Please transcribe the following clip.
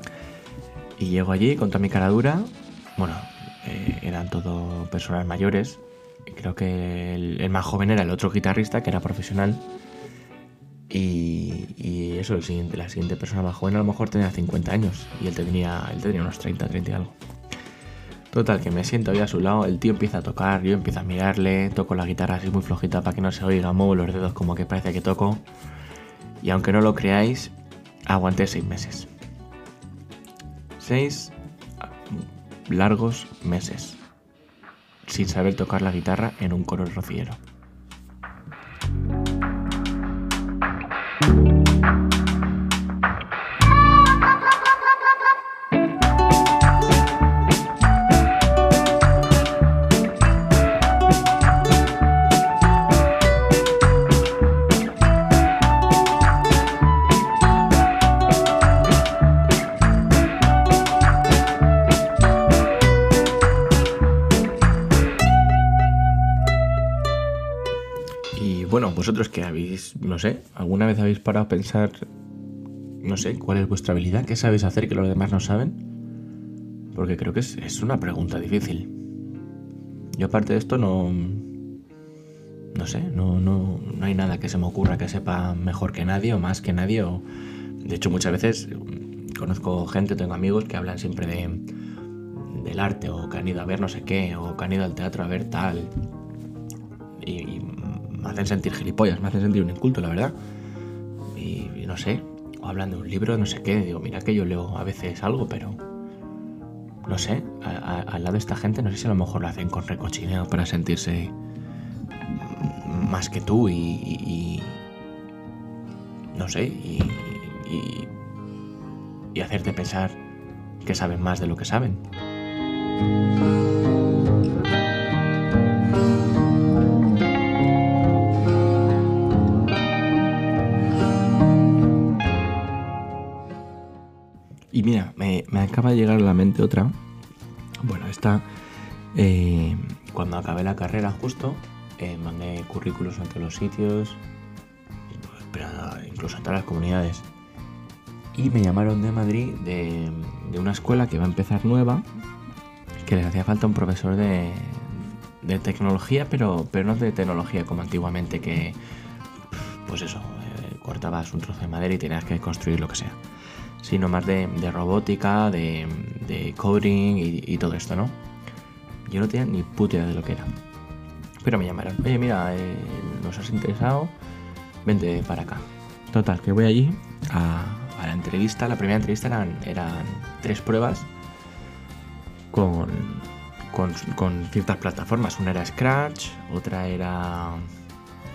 y llego allí con toda mi cara dura. Bueno, eh, eran todo personas mayores. Creo que el, el más joven era el otro guitarrista, que era profesional. Y, y eso, el siguiente, la siguiente persona más joven a lo mejor tenía 50 años. Y él tenía, él tenía unos 30, 30 y algo. Total, que me siento ahí a su lado, el tío empieza a tocar, yo empiezo a mirarle, toco la guitarra así muy flojita para que no se oiga, muevo los dedos como que parece que toco. Y aunque no lo creáis, aguanté seis meses seis largos meses sin saber tocar la guitarra en un coro rociero. Y bueno, vosotros que habéis, no sé, alguna vez habéis parado a pensar, no sé, cuál es vuestra habilidad, qué sabéis hacer que los demás no saben, porque creo que es, es una pregunta difícil. Yo aparte de esto no, no sé, no, no, no hay nada que se me ocurra que sepa mejor que nadie o más que nadie. o- De hecho, muchas veces mm, conozco gente, tengo amigos que hablan siempre de, del arte o que han ido a ver no sé qué o que han ido al teatro a ver tal y, y me hacen sentir gilipollas, me hacen sentir un inculto, la verdad. Y, y no sé, o hablan de un libro, no sé qué, digo, mira que yo leo a veces algo, pero no sé, a- a- al lado de esta gente, no sé si a lo mejor lo hacen con recochineo para sentirse m- más que tú y, y- y- no sé, y, y- y hacerte pensar que saben más de lo que saben. Y mira, me, me acaba de llegar a la mente otra. Bueno, esta. eh, cuando acabé la carrera, justo, eh, mandé currículos a todos los sitios, pero incluso a todas las comunidades. Y me llamaron de Madrid de, de una escuela que va a empezar nueva, que les hacía falta un profesor de, de tecnología, pero, pero no de tecnología como antiguamente, que pues eso, eh, cortabas un trozo de madera y tenías que construir lo que sea, sino más de, de robótica, de, de coding y, y todo esto, ¿no? Yo no tenía ni puta idea de lo que era. Pero me llamaron, oye, mira, eh, nos has interesado, vente para acá. Total, que voy allí a, a la entrevista. La primera entrevista eran, eran tres pruebas con, con, con ciertas plataformas. Una era Scratch, otra era.